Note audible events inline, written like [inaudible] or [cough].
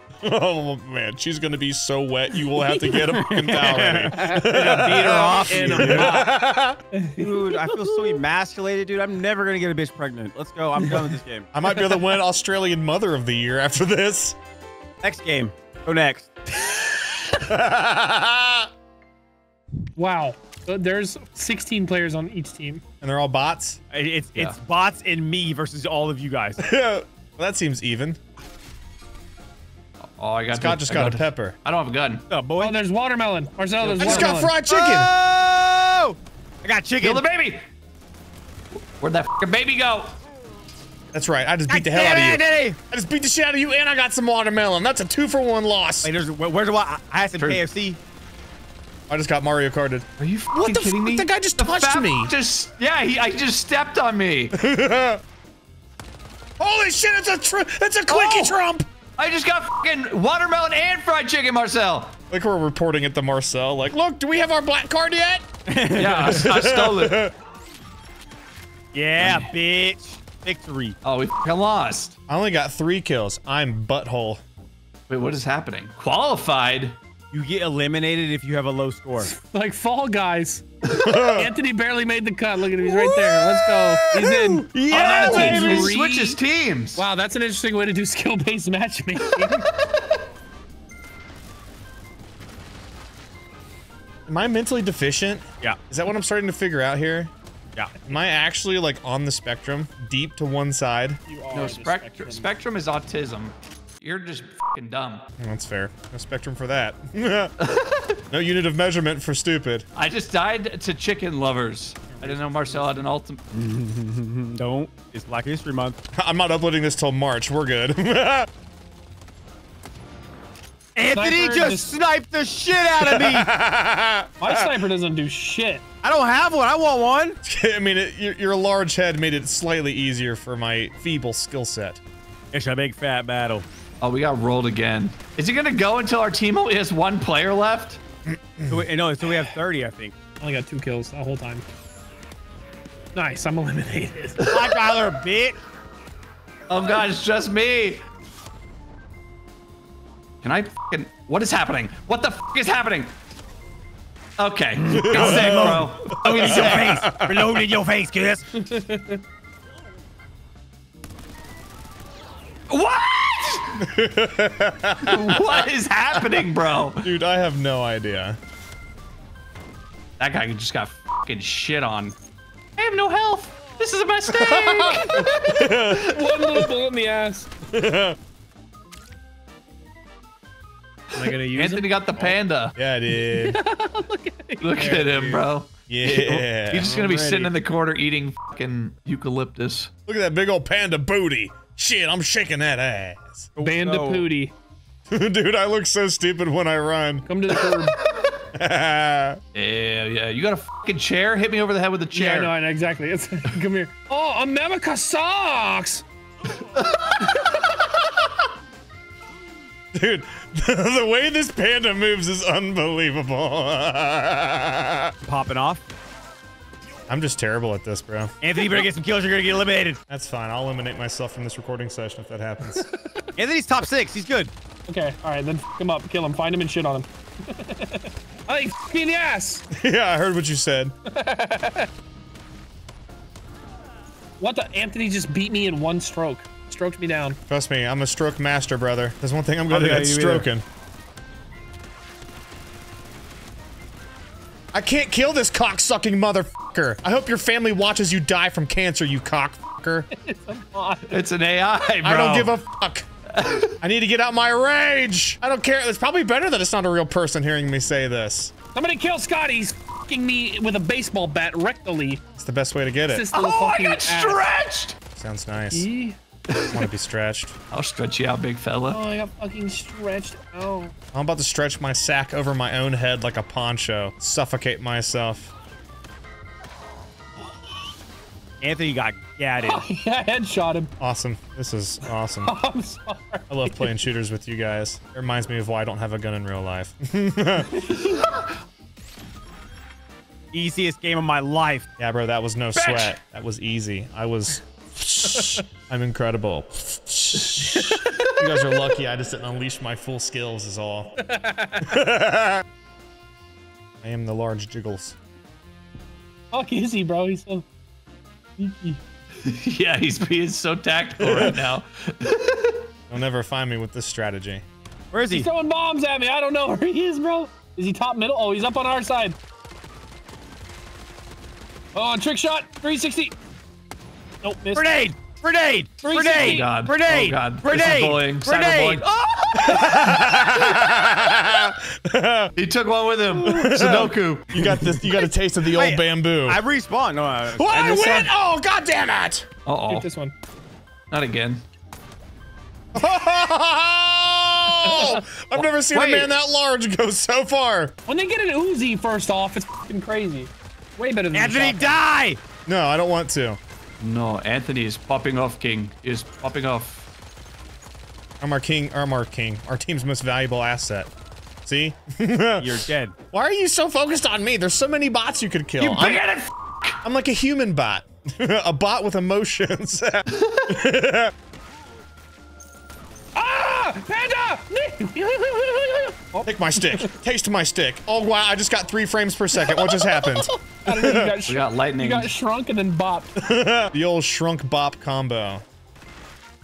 [laughs] oh man, she's gonna be so wet. You will have to get a fucking towel ready. [laughs] beat her off. And you, dude. Dude, I feel so emasculated, dude. I'm never gonna get a bitch pregnant. Let's go. I'm done with this game. I might be able to win Australian Mother of the Year after this. Next game. Go next. [laughs] Wow. Uh, There's 16 players on each team. And they're all bots? It's Yeah. it's bots and me versus all of you guys. well, that seems even. Oh, I got. Scott to- just I got a to- pepper. I don't have a gun. oh, boy. Oh, there's watermelon. Marcel, there's I just got fried chicken. Oh! I got chicken. Kill the baby. Where'd that fucking baby go? That's right. I just beat the hell out of you. it, I just beat the shit out of you, and I got some watermelon. That's a two for one loss. Wait, there's where's the wa- I had some True. KFC. I just got Mario Karted. Are you What the kidding me? The guy just The touched me. Just yeah, he I just stepped on me. [laughs] Holy shit! It's a tr- it's a quickie Oh! trump. I just got fucking watermelon and fried chicken, Marcel. Like we're reporting it to Marcel. Like, look, do we have our black card yet? [laughs] Yeah, I, I stole it. Yeah, bitch. Victory. Oh, we fucking lost. I only got three kills. I'm butthole. Wait, what is happening? Qualified? You get eliminated if you have a low score. [laughs] Like Fall Guys. [laughs] Anthony barely made the cut. Look at him. He's right there. Let's go. He's in. Yeah, Oh, that's He switches teams. Wow, that's an interesting way to do skill-based matchmaking. [laughs] Am I mentally deficient? Yeah. Is that what I'm starting to figure out here? Yeah. Am I actually like on the spectrum, deep to one side? you are no, the spectrum. spectrum is autism. You're just fucking dumb. Oh, That's fair. No spectrum for that. [laughs] no unit of measurement for stupid. I just died to chicken lovers. I didn't know Marcel had an ultimate. [laughs] Don't. It's Black History Month. I'm not uploading this till March. We're good. [laughs] Anthony Sniper just just- sniped the shit out of me. [laughs] My sniper doesn't do shit. I don't have one. I want one. I mean, it, your, your large head made it slightly easier for my feeble skill set. It's a big fat battle. Oh, we got rolled again. Is it gonna go until our team only has one player left? So we, no, so we have 30, I think. I only got two kills the whole time. Nice, I'm [laughs] eliminated. Black Tyler, bitch. Oh god, it's just me. Can I fucking... What is happening? What the f is happening? Okay. [laughs] Good save, bro. Reload in your face. Reload in your face, kids. What? [laughs] what is happening, bro? Dude, I have no idea. That guy just got fucking shit on. I have no health. This is a mistake. [laughs] One little bullet in the ass. Am I gonna use Anthony got the panda. Oh, yeah, [laughs] I did. Look at him, bro. Yeah. He's just gonna be sitting in the corner eating fucking eucalyptus. Look at that big old panda booty. Shit, I'm shaking that ass. Oh, Bandapooty. [laughs] Dude, I look so stupid when I run. Come to the curb. [laughs] Yeah, yeah. You got a fucking chair? Hit me over the head with a yeah, chair. no, I know exactly. [laughs] It's, come here. Oh, America sucks. Dude, the way this panda moves is unbelievable. Popping off. I'm just terrible at this, bro. [laughs] Anthony, you better get some kills. You're gonna get eliminated. That's fine. I'll eliminate myself from this recording session if that happens. [laughs] Anthony's top six. He's good. Okay, all right, then f him up, kill him, find him and shit on him. [laughs] I think f me in the ass. yeah, I heard what you said. What the? Anthony just beat me in one stroke. Stroked me down. Trust me, I'm a stroke master, brother. There's one thing I'm good yeah, at, it's you either. I can't kill this cock-sucking motherfucker. I hope your family watches you die from cancer, you cockfucker. [laughs] It's it's an AI, bro. I don't give a fuck. [laughs] I need to get out my rage. I don't care. It's probably better that it's not a real person hearing me say this. Somebody kill Scotty. He's fucking me with a baseball bat rectally. It's the best way to get it. Oh, I fucking got ass. stretched. Sounds nice. E? [laughs] Want to be stretched. I'll stretch you out, big fella. Oh, I got fucking stretched. Oh. I'm about to stretch my sack over my own head like a poncho. Suffocate myself. Anthony got gatted. [laughs] yeah, I headshot him. Awesome. This is awesome. [laughs] I'm sorry. I love playing shooters with you guys. It reminds me of why I don't have a gun in real life. Easiest game of my life. yeah, bro, that was no sweat. That was easy. I was. [laughs] I'm incredible. you guys are lucky I just didn't unleash my full skills, is all. [laughs] I am the large jiggles. Fuck is he, bro? He's so sneaky. [laughs] yeah, he's being so tactical right now. You'll never find me with this strategy. Where is he? He's throwing bombs at me. I don't know where he is, bro. Is he top middle? Oh, he's up on our side. Oh, trick shot. 360. Nope, missed. Grenade! Grenade! Three Grenade! sixty. Oh, god. Grenade! Oh, God. This Grenade! Grenade! Cyberbullying. Oh! [laughs] He took one with him. Sudoku. You got this. You got a taste of the old Wait, bamboo. I respawned. No, I, Well, I win! one? Oh, god damn it! Uh-oh. Get this one. Not again. Oh! [laughs] I've never seen a man that large go so far. When they get an Uzi first off, it's fucking crazy. Way better than the Anthony, shotgun. die! No, I don't want to. No, Anthony is popping off, King. Is popping off. I'm our king. I'm our king. Our team's most valuable asset. See? [laughs] You're dead. Why are you so focused on me? There's so many bots you could kill. You I'm, bigoted I'm like a human bot. [laughs] a bot with emotions. [laughs] Ah! Panda! Take my stick. Taste my stick. Oh wow, I just got three frames per second. What just happened? I don't know, you got, sh- We got you got shrunk and then bopped. [laughs] the old shrunk bop combo.